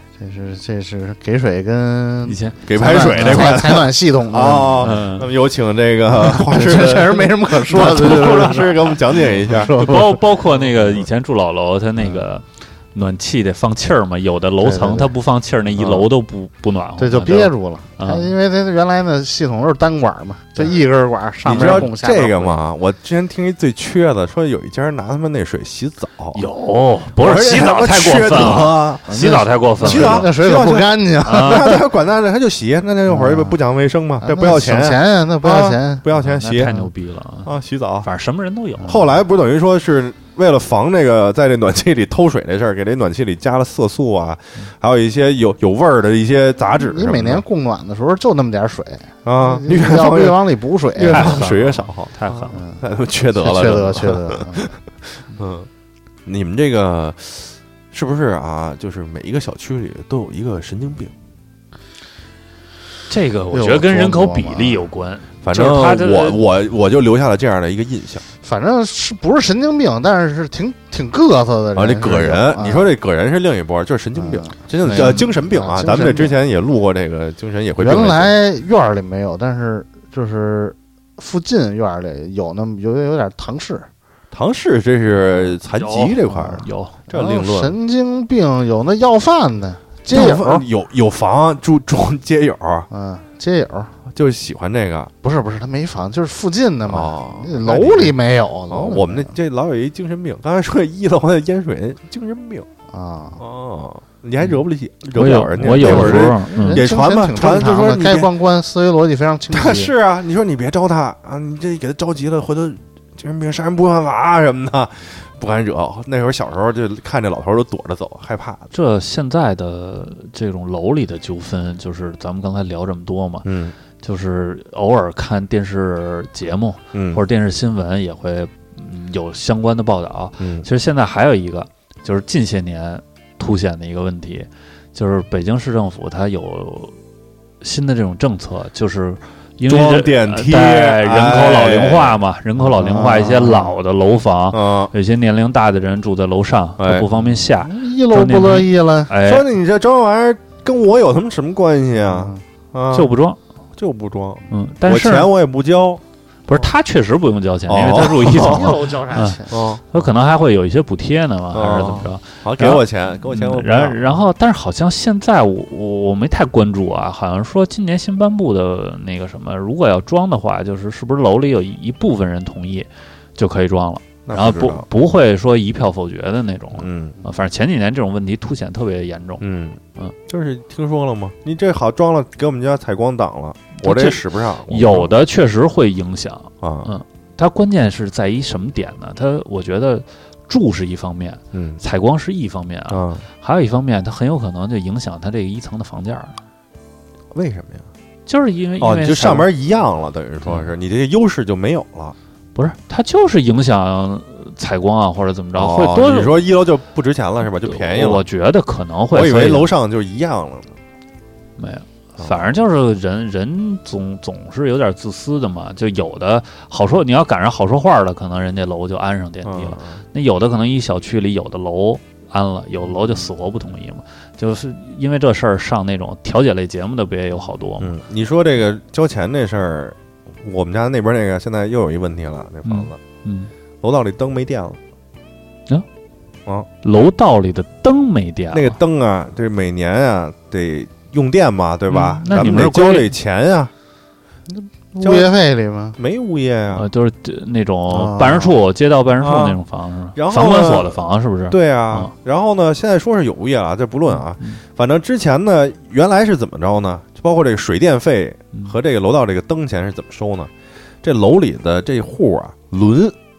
这是这是给水 跟以前，给排水这块采采暖系 统啊， 哦。那嗯，么有请这个花这师的确实没什么可说说 的，对对工对程师给我们讲解一 下。就包包括嗯那个以前住老楼，它那个暖气得放气儿嘛，有的楼层对对对它不放气儿，那嗯一楼都不不暖和，这就对吧憋住啊嗯了。它因为它原来的系统都是单管嘛，就一根管上你知面道供下面这个供？吗？我之前听一最缺的，说有一家拿他们那水洗澡，有，不是洗澡太过分了，了。洗澡太过分了，洗澡 那水可不干净，啊那啊他管那他就洗，那那会儿不讲卫生嘛，这不要那省钱，钱啊，那不要钱。不要钱那洗太牛逼了啊！啊，洗澡。反正什么人都有。后来不是等于说是为了防这个 在这暖气里偷水这事儿，给这暖气里加了色素啊，还有一些有有味儿的一些杂质什么嗯你的。每年供暖的时候就那么点水，啊，你你越要放 不就越往里补水，啊越太狠放了水越少，太狠了，太他妈 缺德了， 缺真的德缺德。嗯，你们这个是不是啊？就是每一个小区里都有一个神经病，这个我觉得跟人口比例有关。反正就是他这我我我就留下了这样的一个印象反正是不是神经病，但是是挺挺嘚瑟的人。啊。这葛人，啊你说这葛人是另一波，就是神经病嗯，真的哎叫精神病啊啊。精神咱们这病之前也录过这个精神也会病原的来院儿里没有，但是就是附近院儿里有那么有有点唐氏，唐氏，这是残疾这块儿，有这另然后论。神经病有那要饭的街有友，有有房住住街友，嗯，街友就是喜欢这个不是不是，他没房，就是附近的嘛，哦那。楼里没有，哦楼，里我们那没这老有一精神病，刚才说一楼的淹水精神病。有啊。哦，你还惹不起，惹我不有了人家。我有那会儿时人候，嗯，也传吧吧，挺正传就常说的，你该别关关，思维逻辑非常清他晰。是啊，你说你别招他啊，你这给他着急了，回头精神病杀人不犯法啊什么的，不敢惹。那会儿小时候就看这老头儿都躲着走，害怕的。这现在的这种楼里的纠纷，就是咱们刚才聊这么多嘛，嗯就是偶尔看电视节目嗯或者电视新闻也会嗯有相关的报道。嗯其实现在还有一个，就是近些年凸显的一个问题，就是北京市政府它有新的这种政策，就是因为装人电梯呃对人口老龄哎化嘛，人口老龄化，啊一些老的楼房，啊，有些年龄大的人住在楼上，哎他不方便下，一楼不乐意了哎，说你这装玩意儿跟我有他嗯妈什么关系啊？！啊，就不装，就不装，嗯，但我是钱我也不交，不是，他确实不用交钱，哦因为他入一层 嘛，又交嗯啥钱？哦，他可能还会有一些补贴呢嘛，还是怎么着？好，给我钱，哦给我钱，我不要嗯然然后，但是好像现在我我我没太关注啊，好像说今年新颁布的那个什么，如果要装的话，就是是不是楼里有一一部分人同意就可以装了，那然后知不道不会说一票否决的那种了。嗯啊反正前几年这种问题凸显特别严重。嗯嗯，就是听说了吗？你这好装了，给我们家采光挡了，我这使不上。我不有的确实会影响，啊，它关键是在于什么点呢？它我觉得住是一方面，嗯采光是一方面啊，啊，还有一方面它很有可能就影响它这个一层的房价了，为什么呀？就是因为因哦，为嗯你就采上边一样了，等于说是你这个优势就没有了。不是它就是影响采光啊或者怎么着，哦会多你说一楼就不值钱了是吧？就便宜了。我觉得可能会，我以所为楼嗯上就一样了呢。啊没有。反正就是人人总总是有点自私的嘛，就有的好说，你要赶上好说话的，可能人家楼就安上电梯了。嗯，那有的可能一小区里有的楼安了，有楼就死活不同意嘛，就是因为这事儿上那种调解类节目的不也有好多嘛？嗯，你说这个交钱这事儿，我们家那边那个现在又有一问题了，那房子嗯，楼道里灯没电了，嗯楼道里的灯没电了，那个灯啊，这每年啊得用电嘛，对吧嗯？那咱你们们得是交规这钱啊呀，交物业费里吗？没物业呀呃，，就是呃那种啊办事处、街道办事处啊那种房是吧？然后呢房管所的房是不是？对啊啊。然后呢，现在说是有物业了，这不论啊，嗯，反正之前呢，原来是怎么着呢？就包括这个水电费嗯和这个楼道这个灯钱是怎么收呢？这楼里的这户啊轮，